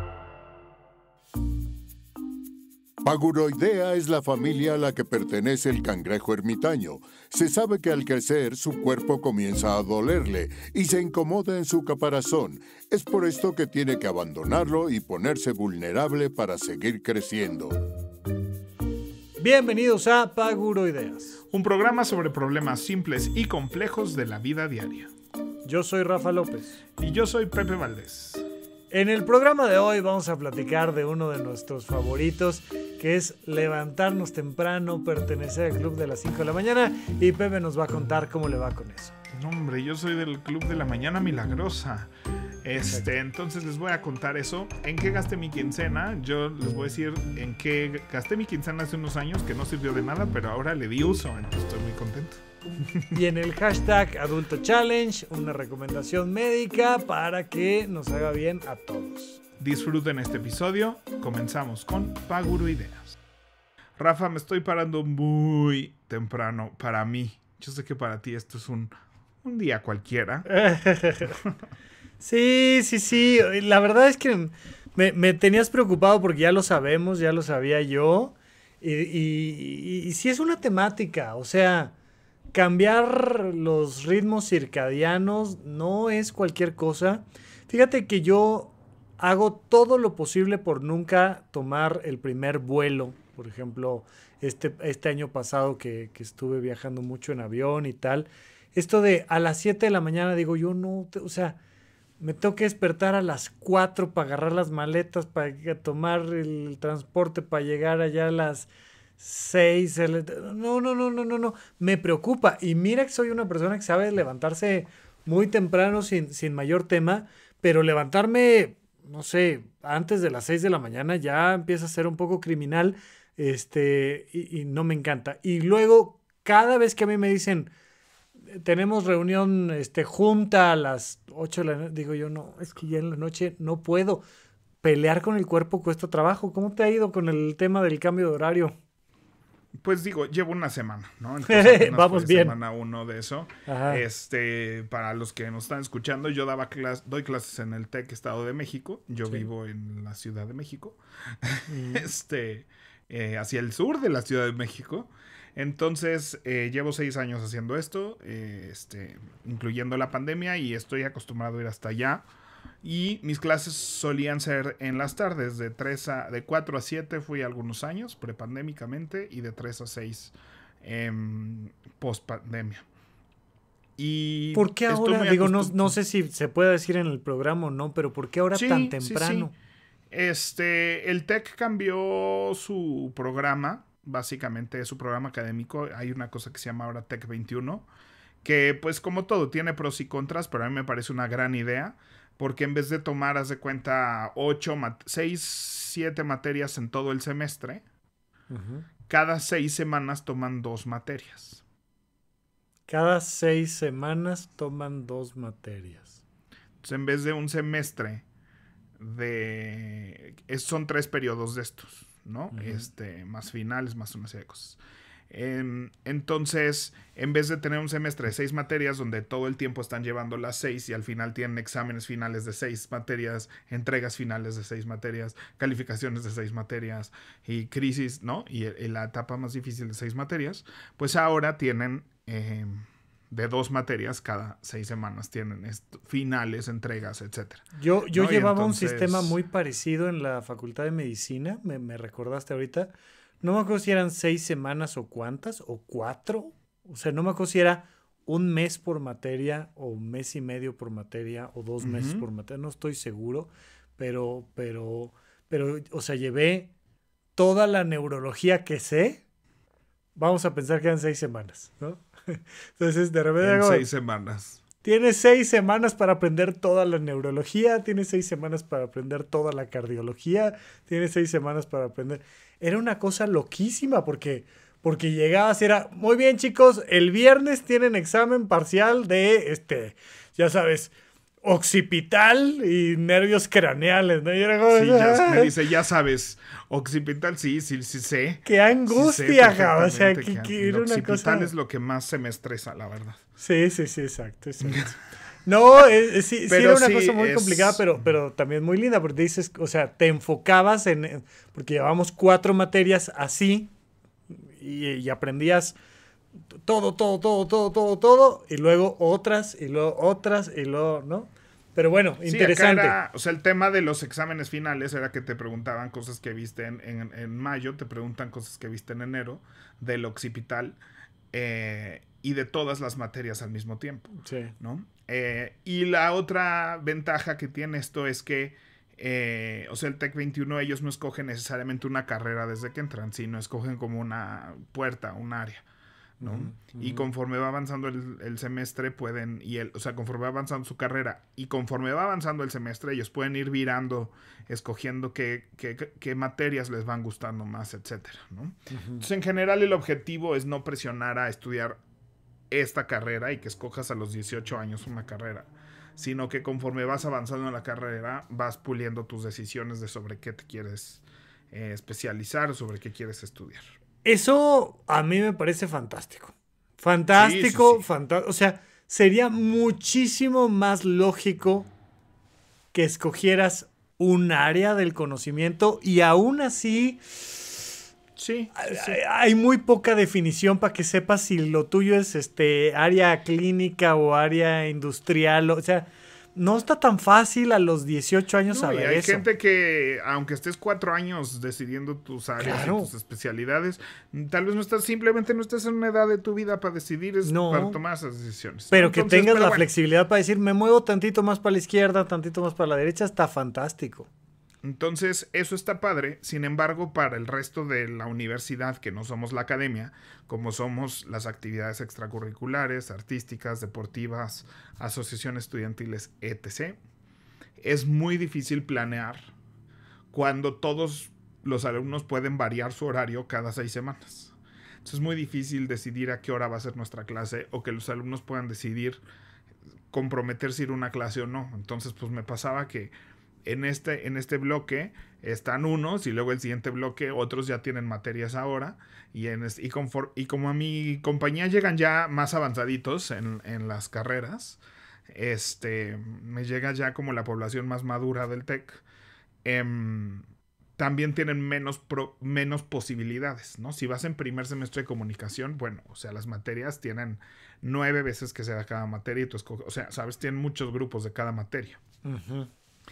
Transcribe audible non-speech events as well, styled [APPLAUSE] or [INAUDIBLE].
Paguroidea es la familia a la que pertenece el cangrejo ermitaño. Se sabe que al crecer su cuerpo comienza a dolerle y se incomoda en su caparazón. Es por esto que tiene que abandonarlo y ponerse vulnerable para seguir creciendo. Bienvenidos a Paguroideas. Un programa sobre problemas simples y complejos de la vida diaria. Yo soy Rafa López. Y yo soy Pepe Valdés. En el programa de hoy vamos a platicar de uno de nuestros favoritos, que es levantarnos temprano, pertenecer al club de las 5 de la mañana y Pepe nos va a contar cómo le va con eso. No, hombre, yo soy del club de la mañana milagrosa. Este, entonces les voy a contar eso. ¿En qué gasté mi quincena? Yo les voy a decir en qué gasté mi quincena hace unos años que no sirvió de nada, pero ahora le di uso, entonces estoy muy contento. Y en el hashtag Adulto Challenge, una recomendación médica para que nos haga bien a todos. Disfruten este episodio. Comenzamos con Paguro Ideas. Rafa, me estoy parando muy temprano para mí. Yo sé que para ti esto es un, un día cualquiera. [LAUGHS] sí, sí, sí. La verdad es que me, me, tenías preocupado porque ya lo sabemos, ya lo sabía yo. Y, y, y, y sí es una temática, o sea, cambiar los ritmos circadianos no es cualquier cosa. Fíjate que yo hago todo lo posible por nunca tomar el primer vuelo. Por ejemplo, este, este año pasado que, que, estuve viajando mucho en avión y tal. Esto de a las 7 de la mañana, digo, yo no, o sea, me tengo que despertar a las 4 para agarrar las maletas, para tomar el transporte, para llegar allá a las seis. No, no, no, no, no, no. Me preocupa. Y mira que soy una persona que sabe levantarse muy temprano sin, sin mayor tema, pero levantarme, no sé, antes de las seis de la mañana ya empieza a ser un poco criminal. Este, y, y no me encanta. Y luego, cada vez que a mí me dicen, tenemos reunión este, junta a las 8 de la noche, digo yo, no, es que ya en la noche no puedo. Pelear con el cuerpo cuesta trabajo. ¿Cómo te ha ido con el tema del cambio de horario? Pues digo, llevo una semana, ¿no? [LAUGHS] Entonces, Vamos bien. Semana uno de eso. Ajá. Este, para los que nos están escuchando, yo daba clases, doy clases en el TEC Estado de México. Yo Sí. vivo en la Ciudad de México. Mm. [LAUGHS] Este, eh, hacia el sur de la Ciudad de México. Entonces, eh, llevo seis años haciendo esto, eh, este, incluyendo la pandemia, y estoy acostumbrado a ir hasta allá. Y mis clases solían ser en las tardes, de, 3 a, de 4 a 7 fui algunos años, prepandémicamente, y de 3 a 6 eh, post-pandemia. Y ¿Por qué ahora? Digo, no, no sé si se puede decir en el programa o no, pero ¿por qué ahora Sí, tan temprano? sí. Este, el TEC cambió su programa, básicamente su programa académico. Hay una cosa que se llama ahora TEC 21, que pues como todo tiene pros y contras, pero a mí me parece una gran idea, porque en vez de tomar, haz de cuenta, 8, 6, 7 materias en todo el semestre, cada 6 semanas toman dos materias. Cada seis semanas toman dos materias. Entonces, en vez de un semestre de... es- son tres periodos de estos, ¿no? Este, más finales, más una serie de cosas. Em, entonces, en vez de tener un semestre de seis materias donde todo el tiempo están llevando las seis y al final tienen exámenes finales de seis materias, entregas finales de seis materias, calificaciones de seis materias y crisis, ¿no? Y, y la etapa más difícil de seis materias, pues ahora tienen em, de dos materias cada seis semanas, tienen finales, entregas, etcétera. Yo, yo No, llevaba entonces- un sistema muy parecido en la Facultad de Medicina, me, me recordaste ahorita. No me acuerdo si eran seis semanas o cuántas, o cuatro. O sea, no me acuerdo si era un mes por materia, o un mes y medio por materia, o dos meses por materia, no estoy seguro. Pero, pero, pero, o sea, llevé toda la neurología que sé. Vamos a pensar que eran seis semanas, ¿no? [LAUGHS] Entonces, de repente En hago- seis semanas. Tienes seis semanas para aprender toda la neurología, tienes seis semanas para aprender toda la cardiología, tienes seis semanas para aprender. Era una cosa loquísima porque, porque llegabas era, muy bien chicos, el viernes tienen examen parcial de, este, ya sabes, occipital y nervios craneales, ¿no? Y era como, Sí, ya, me "Ah, dice, ya sabes, occipital, sí, sí, sí sé. ¡Qué Sí sé angustia! O sea, que, que era una occipital cosa... es lo que más se me estresa, la verdad. Sí, sí, sí, exacto, exacto. [LAUGHS] No, sí, era una cosa muy complicada, pero, pero también muy linda, porque dices, o sea, te enfocabas en, porque llevábamos cuatro materias así y, aprendías todo, todo, todo, todo, todo, todo, y luego otras, y luego otras, y luego, ¿no? Pero bueno, interesante. o sea, el tema de los exámenes finales era que te preguntaban cosas que viste en, en, mayo, te preguntan cosas que viste en enero del occipital eh, y de todas las materias al mismo tiempo. Sí. ¿no? Eh, y la otra ventaja que tiene esto es que, eh, o sea, el TEC 21 ellos no escogen necesariamente una carrera desde que entran, sino escogen como una puerta, un área. Y conforme va avanzando el, semestre pueden, y el, o sea, conforme va avanzando su carrera y conforme va avanzando el semestre, ellos pueden ir virando, escogiendo qué, qué, materias les van gustando más, etcétera, ¿no? Entonces, en general, el objetivo es no presionar a estudiar esta carrera y que escojas a los 18 años una carrera, sino que conforme vas avanzando en la carrera, vas puliendo tus decisiones de sobre qué te quieres eh, especializar, sobre qué quieres estudiar. Eso a mí me parece fantástico. Fantástico, fantástico. O sea, sería muchísimo más lógico que escogieras un área del conocimiento y aún así... Sí, Hay, muy poca definición para que sepas si lo tuyo es este área clínica o área industrial. O sea, no está tan fácil a los 18 años no, saber hay gente que, aunque estés cuatro años decidiendo tus áreas y tus especialidades, tal vez no estás, simplemente no estás en una edad de tu vida para decidir, para tomar esas decisiones. Pero que tengas la flexibilidad para decir, me muevo tantito más para la izquierda, tantito más para la derecha, está fantástico. Entonces, eso está padre. Sin embargo, para el resto de la universidad, que no somos la academia, como somos las actividades extracurriculares, artísticas, deportivas, asociaciones estudiantiles, etc., es muy difícil planear cuando todos los alumnos pueden variar su horario cada seis semanas. Entonces, es muy difícil decidir a qué hora va a ser nuestra clase o que los alumnos puedan decidir comprometerse a ir a una clase o no. Entonces, pues me pasaba que en este, en este bloque están unos y luego el siguiente bloque otros ya tienen materias ahora y, en, y, y como a mi compañía llegan ya más avanzaditos en, las carreras, este, me llega ya como la población más madura del TEC, em, también tienen menos, menos posibilidades, ¿no? Si vas en primer semestre de comunicación, bueno, o sea, las materias tienen nueve veces que se da cada materia y tú o sea, sabes, tienen muchos grupos de cada materia